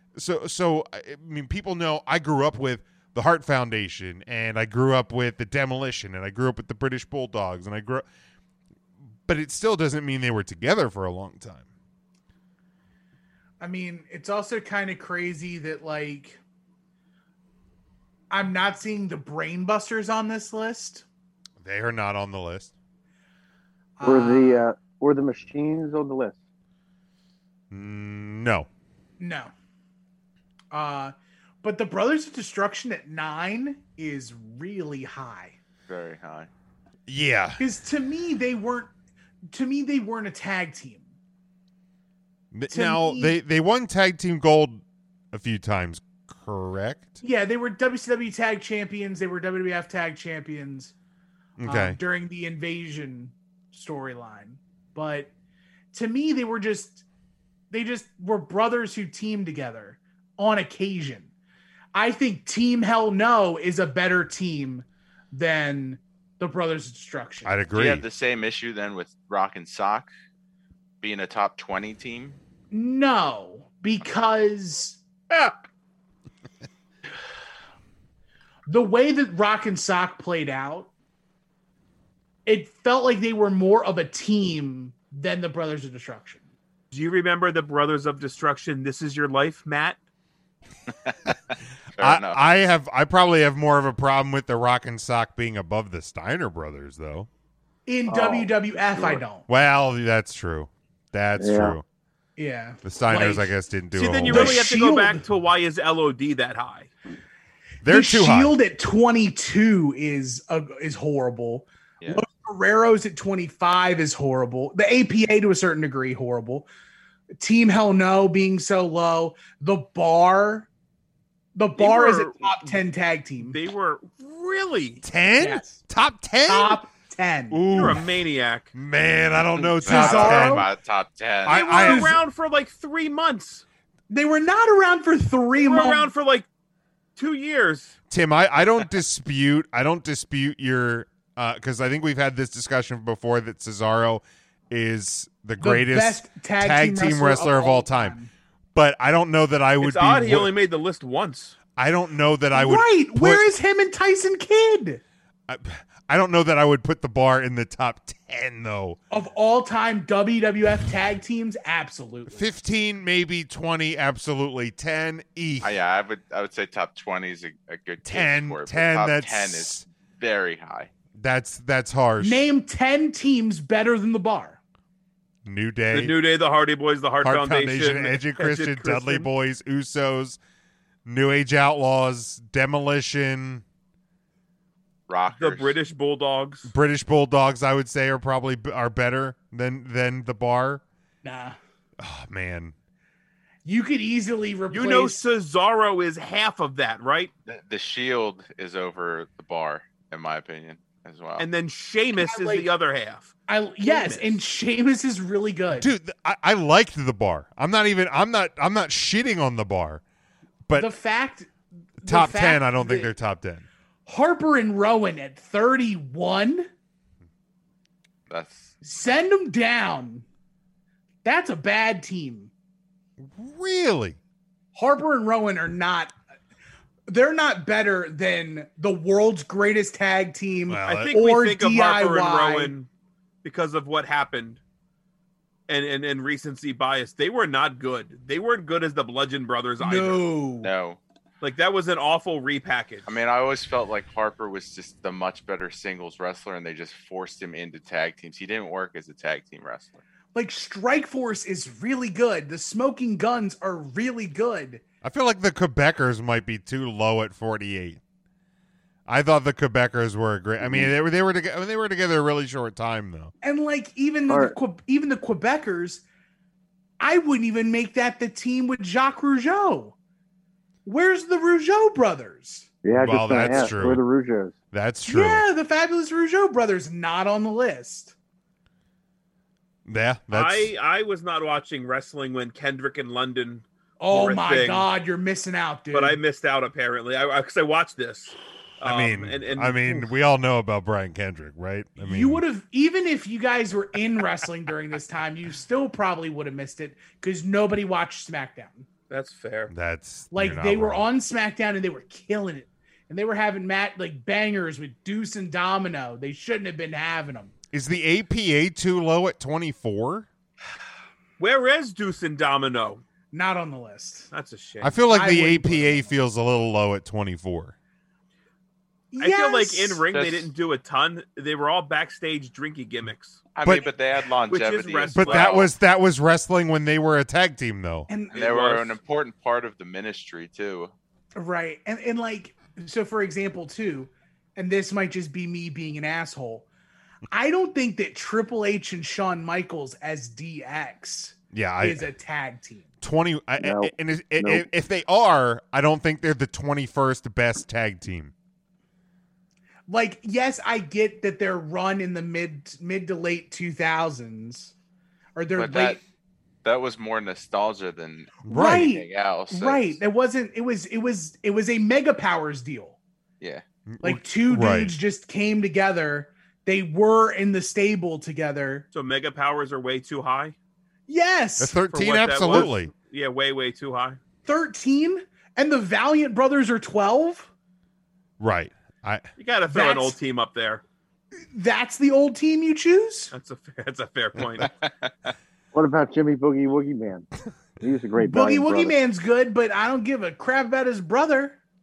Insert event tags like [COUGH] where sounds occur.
so so I I mean people know I grew up with the Hart Foundation and I grew up with the Demolition and I grew up with the British Bulldogs and I grew up but it still doesn't mean they were together for a long time. I mean, it's also kind of crazy that like I'm not seeing the brainbusters on this list. They are not on the list. Were the uh, were the machines on the list? Mm, No. No. Uh but the Brothers of Destruction at nine is really high. Very high. Yeah. Because to me they weren't to me they weren't a tag team. Th- To Now me- they they won tag team gold a few times, correct? Yeah, they were WCW tag champions. They were WWF tag champions um, Okay. during the invasion storyline. But to me, they were just they just were brothers who teamed together on occasion. I think Team Hell No is a better team than the Brothers of Destruction. I'd Do you have the same issue then with Rock and Sock being a top twenty team? No, because Ah! [SIGHS] the way that Rock and Sock played out, it felt like they were more of a team than the Brothers of Destruction. Do you remember the Brothers of Destruction? This is your life, Matt. I, I have I probably have more of a problem with the Rock and Sock being above the Steiner brothers though. In Oh, WWF, I don't. Well, that's true. That's Yeah. true. Yeah. The Steiners, Like- I guess, didn't do See, a then whole you lot. really have to go back to why is LOD that high? They're the too high. Shield at 22 is uh, is horrible. Los Guerreros at 25 is horrible. The APA to a certain degree horrible. Team Hell No being so low. The bar, the bar is a were- top 10 tag team. They were really 10? Top 10? Top 10. You're a maniac. Man, I don't know Cesaro? top ten. My top ten. They were around for like three months. They were not around for three were months. around for like two years. Tim, I, I don't dispute I don't dispute your because I think we've had this discussion before that Cesaro is the greatest best tag team wrestler, wrestler of of all time. But I don't know that I would It's be. odd he wor- only made the list once. I don't know that I would. right. put- Where is him and Tyson Kidd? I don't know that I would put the bar in the top ten though. Of all time WWF tag teams? Absolutely. 15 maybe 20 absolutely 10 e Uh, yeah, I would. I would say top twenty is a, a good guess 10, for it, but 10, top that's- ten is very high. that's that's harsh Name 10 teams better than the bar. new day The New Day, the Hardy Boys, the Heart, Heart Foundation, Edge and Christian, Edge and Dudley Christian. Boys, Usos, New Age Outlaws, Demolition, the British Bulldogs. British Bulldogs. I would say are probably b- are better than than the Bar. Nah. Oh, man, You could easily replace. You know, Cesaro is half of that, right? The, the Shield is over the bar, in my opinion, as Oh. well. And then Sheamus Yeah, is like- the other half. I yes, and Sheamus is really good. dude, th- I, I liked the Bar. I'm not even. I'm not. I'm not shitting on the Bar, but the fact the top fact ten. I don't think that they're top ten. Harper and Rowan at 31. That's Send them down. That's a bad team. Really? Harper and Rowan are not. They're not better than the world's greatest tag team Uh, I think or we think DIY. of Harper and Rowan because of what happened and, and and recency bias. They were not good. They weren't good as the Bludgeon Brothers either. No. No. Like that was an awful repackage. I mean, I always felt like Harper was just the much better singles wrestler, and they just forced him into tag teams. He didn't work as a tag team wrestler. Like Strike Force is really good. The Smoking Guns are really good. I feel like the Quebecers might be too low at 48. I thought the Quebecers were great. I mean, they were they were together. They were together a really short time though. And like even the, Or- Que- even the Quebecers, I wouldn't even make that the team with Jacques Rougeau. Where's the Rougeau brothers? Yeah, Well, just gonna that's ask, true. Where the Rougeos? That's true. Yeah, Yeah, the fabulous Rougeau brothers not on the list. that's I I was not watching wrestling when Kendrick and London. Oh were a my thing, god, you're missing out, dude. But I missed out apparently. I because I watched this. I Um, mean, and, and I mean, we all know about Brian Kendrick, right? I mean, you would have even if you guys were in wrestling during this time, you still probably would have missed it because nobody watched SmackDown. that's fair. That's Like you're not they were wrong. on SmackDown and they were killing it. And they were having Matt like bangers with Deuce and Domino. They shouldn't have been having them. Is the APA too low at 24? Where is Deuce and Domino? Not on the list. That's a shame. I feel like I the would- APA feels a little low at 24. I feel like in ring they That's- didn't do a ton. They were all backstage drinky gimmicks. I But- mean, but they had longevity. as But that well, was that was wrestling when they were a tag team though. And and they were an important part of the ministry too. Right. And and like so for example too, and this might just be me being an asshole. I don't think that Triple H and Shawn Michaels as DX Yeah, I- is a tag team. 20 I, No. and is- i- i- Nope. if they are, I don't think they're the 21st best tag team. Like yes, I get that their run in the mid mid to late 2000s or their But late that that was more nostalgia than Right. anything else. That's- right. That wasn't it was it was it was a mega powers deal. Yeah. Mm, Like two Right. dudes just came together. They were in the stable together. So mega powers are way too high. Yes. The for 13 what that was. absolutely. Yeah, way way too high. 13 and the Valiant brothers are 12. Right. I You got to throw an That's- old team up there. That's the old team you choose? That's a fair, that's a fair point. [LAUGHS] What about Jimmy Boogie Woogie Man? He's a great Boogie Brian Woogie brother. Man's good, but I don't give a crap about his brother.